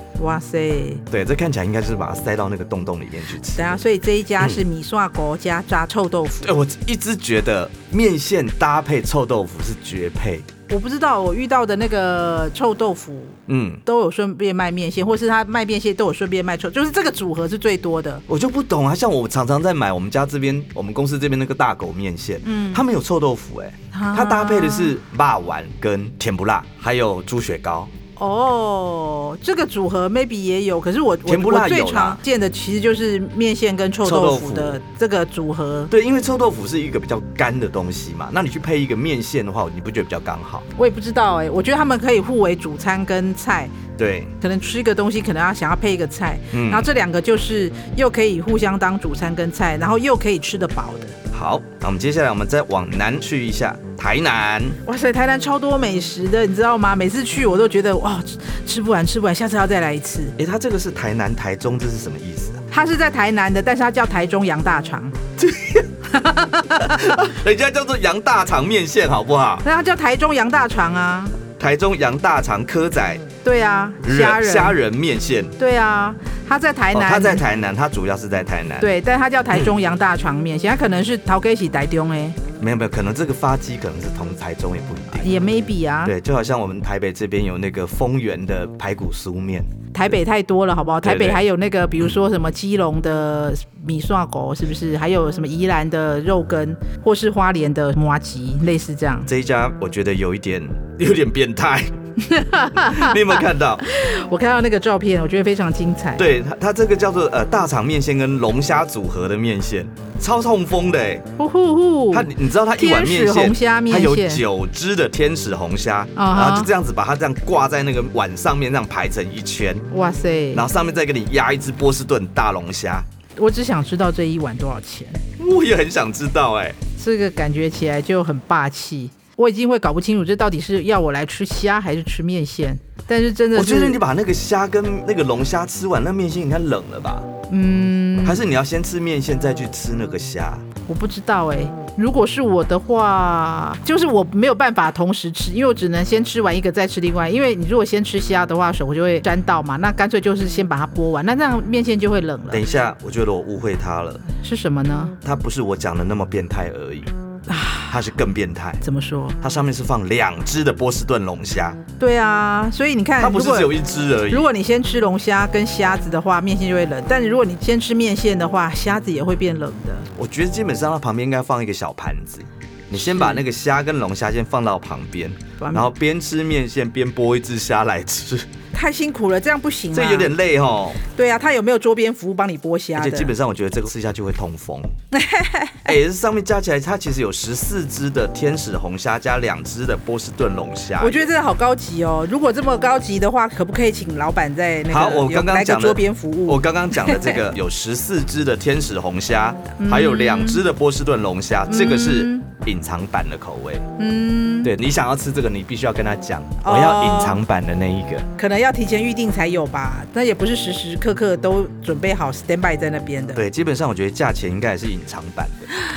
哇塞，对，这看起来应该就是把它塞到那个洞洞里面去吃等。下，所以这一家是米刷国家炸臭豆腐，对，我一直觉得面线搭配臭豆腐是绝配，我不知道我遇到的那个臭豆腐嗯，都有顺便卖面线，或是他卖面线都有顺便卖臭，就是这个组合是最多的。我就不懂啊，像我常常在买我们家这边，我们公司这边那个大狗面线，嗯嗯，它没有臭豆腐、欸，啊哎，它搭配的是辣丸跟甜不辣，还有猪血糕，哦，这个组合 maybe 也有，可是我我甜不辣我最有啦常见的其实就是面线跟臭臭豆豆腐腐的这个组合。对，因为臭豆腐是一个比较干的东西嘛，那你去配一个面线的话，你不觉得比较刚好？我也不知道哎、我觉得他们可以互为主餐跟菜，对，可能吃一个东西，可能要想要配一个菜，嗯然后这两个就是又可以互相当主餐跟菜，然后又可以吃得饱的。好，那我们接下来我们再往南去一下，台南。哇塞，台南超多美食的，你知道吗？每次去我都觉得哇，吃吃不完，吃不完，下次要再来一次。哎、它这个是台南、台中，这是什么意思啊？它是在台南的，但是它叫台中羊大肠，人家叫做羊大肠面线，好不好？那它叫台中羊大肠啊，台中羊大肠蚵仔对啊，人虾仁，虾仁面线。对啊，它在台哦，南，它在台南，它主要是在台南。，对，但它叫台中羊大肠面线，它可能是桃给喜台中哎，没有没有，可能这个发迹可能是同台中也不一定。也 maybe 啊，对，就好像我们台北这边有那个丰原的排骨酥面，台北太多了，好不好？对台对北还有那个，比如说什么基隆的米蒜狗，是不是？还有什么宜兰的肉羹，或是花莲的麻吉，类似这样。这一家我觉得有一点 有点变 态。你有没有看到？我看到那个照片，我觉得非常精彩。对它，它这个叫做呃大肠面线跟龙虾组合的面线，超痛风的哎、呼呼呼，它你你知道它一碗面哦天使线，红虾面它有线九只的天使红虾啊哈然后就这样子把它这样挂在那个碗上面，这样排成一圈，哇塞！然后上面再给你压一只波士顿大龙虾。我只想知道这一碗多少钱，我也很想知道哎、这个感觉起来就很霸气。我已经会搞不清楚这到底是要我来吃虾还是吃面线，但是真的我是，觉得你把那个虾跟那个龙虾吃完，那面线应该冷了吧？嗯，还是你要先吃面线再去吃那个虾？我不知道哎、如果是我的话，就是我没有办法同时吃，因为我只能先吃完一个再吃另外。因为你如果先吃虾的话，手就会沾到嘛，那干脆就是先把它剥完，那这样面线就会冷了等。一下，我觉得我误会他了，是什么呢？他不是我讲的那么变态而已，他是更变态。怎么说？它上面是放两只的波士顿龙虾，对啊，所以你看，它不是如果只有一只而已如。果你先吃龙虾跟虾子的话，面线就会冷；但如果你先吃面线的话，虾子也会变冷的。我觉得基本上它旁边应该放一个小盘子，你先把那个虾跟龙虾先放到旁边，完美然后边吃面线边剥一只虾来 吃，太辛苦了，这样不行、啊。这有点累哦。对啊，他有没有桌边服务帮你剥虾而的？且基本上我觉得这个吃下去会痛 风。哎、这上面加起来它其实有十四只的天使红虾加两只的波士顿龙虾。我觉得这个好高级哦！如果这么高级的话，可不可以请老板在那个好，我有刚来刚个讲桌的边服务？我刚刚讲的这嗯个有十四只的天使红虾，还有两只的波士顿龙虾，这个是隐藏版的口味。嗯，对你想要吃这个，你必须要跟他讲，哦我要隐藏版的那一个。可能要提前预定才有吧，那也不是时时刻刻都准备好 stand by 在那边的。对，基本上我觉得价钱应该也是隐藏版的，